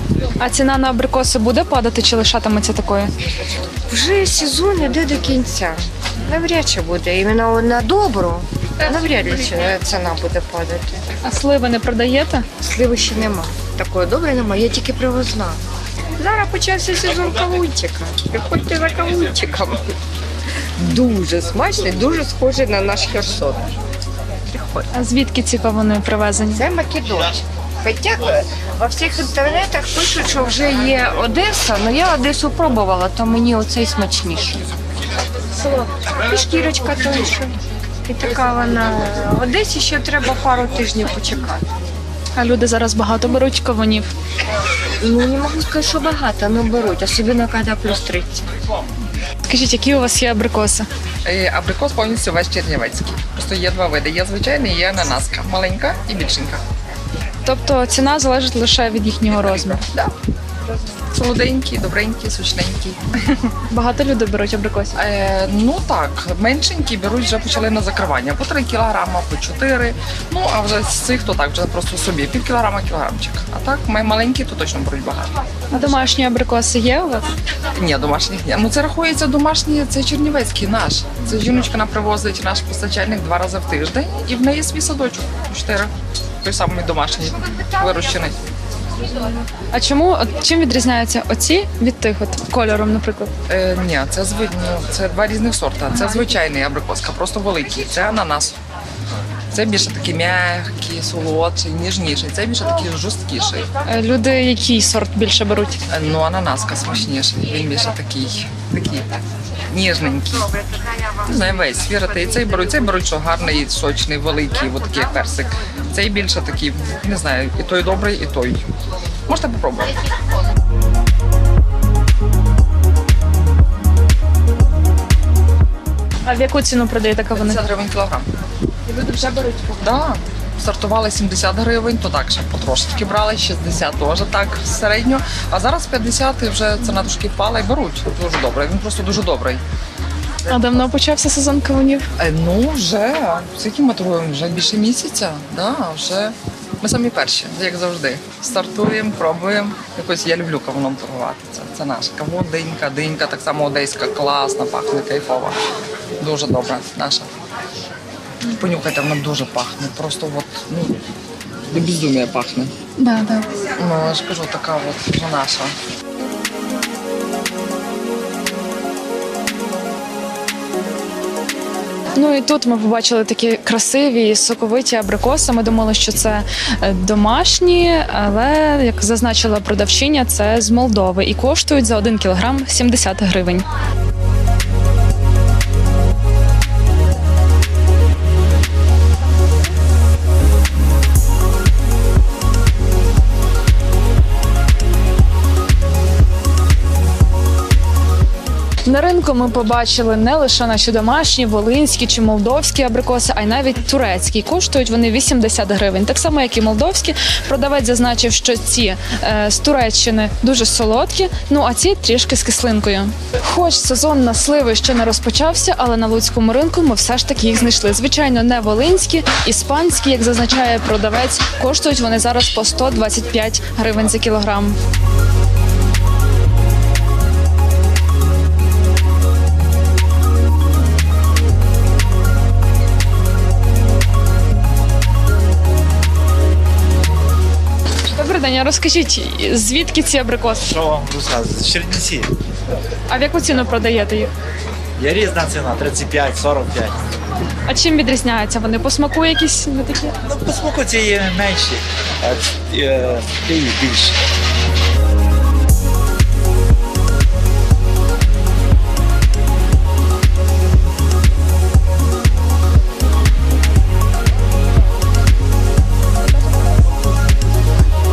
А ціна на абрикоси буде падати чи лишатиметься такою? Вже сезон іде до кінця. Навряд чи буде. Іменно на добру, навряд ли ціна буде падати. А сливи не продаєте? Сливи ще нема. Такої добре нема, я тільки привозна. Зараз почався сезон кавунчика. Приходьте за кавунчиком. Дуже смачний, дуже схожий на наш Херсон. Приходьте. А звідки ці кавуни привезені? Це Македон. Хоча е, во всіх інтернетах пишуть, що вже є Одеса, але я Одесу пробувала, то мені оцей смачніший. І шкірочка тонша. І така вона. В Одесі ще треба пару тижнів почекати. А люди зараз багато беруть кавунів. Ну, не можу сказати, що багато, але беруть, особливо коли плюс 30. Скажіть, які у вас є абрикоси? Е, Абрикос повністю весь чернівецький. Просто є два види. Є звичайний, є ананаска. Маленька і більшенька. Тобто ціна залежить лише від їхнього розміру. Да. Солоденький, добренький, сучненький. Багато людей беруть абрикосів. Е, ну так, меншенькі беруть вже почали на закривання. По 3 кілограма, по 4. Ну а вже з цих то так, вже просто собі. Пів кілограма кілограмчик. А так, ми маленькі, то точно беруть багато. А домашні абрикоси є у вас? Ні, домашніх ні. Ну це рахується домашні, це чернівецький наш. Це жіночка нам привозить наш постачальник два рази в тиждень, і в неї свій садочок. Чотири. Той самий домашній, вирощений. А чому чим відрізняються оці від тих от кольором, наприклад? Е, ні, це зви... ну, це два різних сорта. Це звичайний абрикоска, просто великий. Це ананас. Це більше такий м'який, солодший, ніжніший. Це більше такий жорсткіший. Е, Люди який сорт більше беруть? Е, Ну, ананаска смачніший. Він більше такий, такий ніжненький. Не знаю, весь вірити. І цей беруть, цей беруть, що гарний, сочний, великий, от такий персик. Цей більше такий, не знаю, і той добрий, і той. Можете попробувати. А в яку ціну продаєте кавуни? 50 гривень кілограм. І люди вже беруть. Да. Стартували 70 гривень, то так ще потрошечки брали, 60 теж так середньо. А зараз 50 і вже ціна трошки впала і беруть. Дуже добре. Він просто дуже добрий. А давно почався сезон кавунів? Е, Ну, вже скільки ми торгуємо? Вже більше місяця. Да, вже ми самі перші, як завжди. Стартуємо, пробуємо. Якось я люблю кавуном торгувати. Це, це наш кавун, динька, динька, так само одеська, класна, пахне кайфова. Дуже добра наша. Понюхайте, вона дуже пахне. Просто от, ну, до безумія пахне. Да, да. Ну, я ж кажу, така от вже наша. Ну і тут ми побачили такі красиві і соковиті абрикоси. Ми думали, що це е, домашні, але як зазначила продавчиня, це з Молдови і коштують за 1 кілограм 70 гривень. На ринку ми побачили не лише наші домашні, волинські чи молдовські абрикоси, а й навіть турецькі. Коштують вони 80 гривень. Так само, як і молдовські. Продавець зазначив, що ці е, з Туреччини дуже солодкі, ну а ці трішки з кислинкою. Хоч сезон на сливи ще не розпочався, але на луцькому ринку ми все ж таки їх знайшли. Звичайно, не волинські, іспанські, як зазначає продавець, коштують вони зараз по 125 гривень за кілограм. А розкажіть, звідки ці абрикоси? Що вам розказувати? З Чернівці. А в яку ціну продаєте їх? Є різна ціна 35, 45. А чим відрізняються вони? По смаку якісь не такі? Ну, по смаку ці є менші, а ці, е, ті більші.